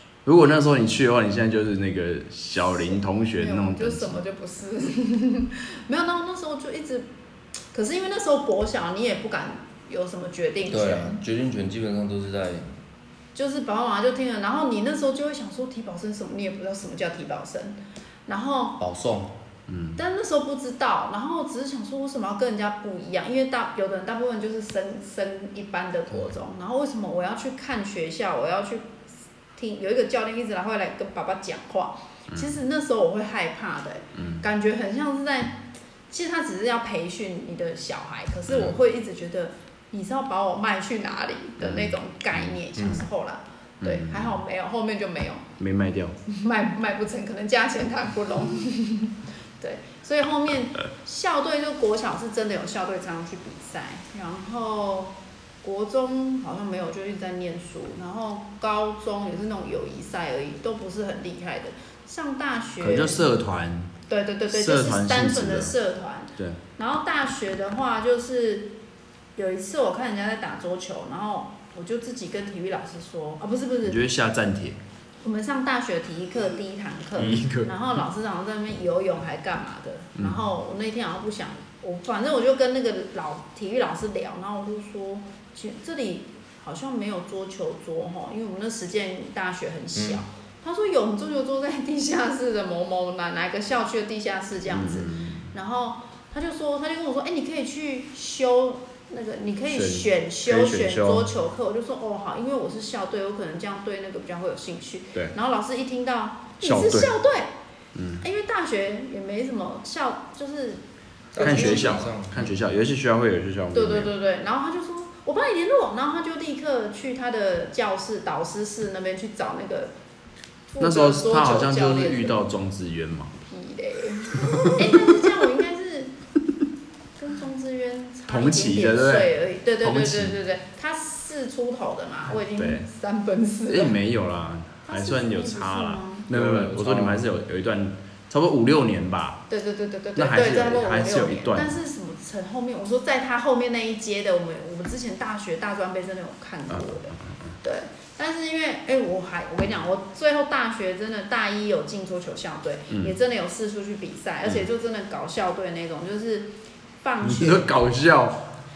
如果那时候你去的话，你现在就是那个小林同学那没有种就等什级。么就不是，没有，那那时候就一直，可是因为那时候国小你也不敢有什么决定对权。啊，决定权基本上都是在就是爸爸妈妈就听了，然后你那时候就会想说体保生什么，你也不知道什么叫体保生，然后保送，但那时候不知道，然后只是想说为什么要跟人家不一样，因为大有的人大部分就是升升一般的国中，然后为什么我要去看学校，我要去听有一个教练一直来会来跟爸爸讲话，其实那时候我会害怕的、感觉很像是在，其实他只是要培训你的小孩，可是我会一直觉得你是要把我卖去哪里的那种概念，小时候啦，对，还好没有，后面就没有。没卖掉， 卖卖不成，可能价钱谈不拢。对，所以后面校队就国小是真的有校队常常去比赛，然后国中好像没有，就一直在念书，然后高中也是那种友谊赛而已，都不是很厉害的。上大学，可能就社团，对对对对，就社是团单性纯质的的社团，对，然后大学的话，就是有一次我看人家在打桌球，然后我就自己跟体育老师说，啊不是不你是就，会下站帖，我们上大学体育课第一堂课，第一个嗯然后老师好像在那边游泳还干嘛的，然后我那天好像不想，我反正我就跟那个老体育老师聊，然后我就说，其实这里好像没有桌球桌哈，因为我们那实践大学很小。嗯他说有，我们桌球桌在地下室的某某哪哪个校区的地下室这样子，嗯然后他就说，他就跟我说，哎、你可以去修那个，你可以选选修可以选选修桌球课。我就说，哦，好，因为我是校队，我可能这样对那个比较会有兴趣。对。然后老师一听到你校是队校队，嗯，因为大学也没什么校，就是看学校在基本上，看学校，有一些学校会，有一些学校没有。对对对对，然后他就说我帮你联络，然后他就立刻去他的教室导师室那边去找那个负责那时候桌他好球像教就是练遇到庄智渊嘛，屁嘞！哎，但是这样我应该是跟钟志渊差同期的一点对不点对岁而已，对对对同对期对对对，他四出头的嘛，我已对经三分四哎了，没有啦，他还是算有四十差啦吗。没有没有没有，我说你们还是有有一段，差不多五六年吧。对对对对对对，那还是有对差不多还是有一五六年段但是什么陈后面，我说在他后面那一阶的，我们我们之前大学大专杯真的有看过嗯的，对。但是因为哎、我还我跟你讲，我最后大学真的大一有进桌球校队，嗯也真的有四处去比赛，而且就真的搞校队那种，就是放 你学说搞笑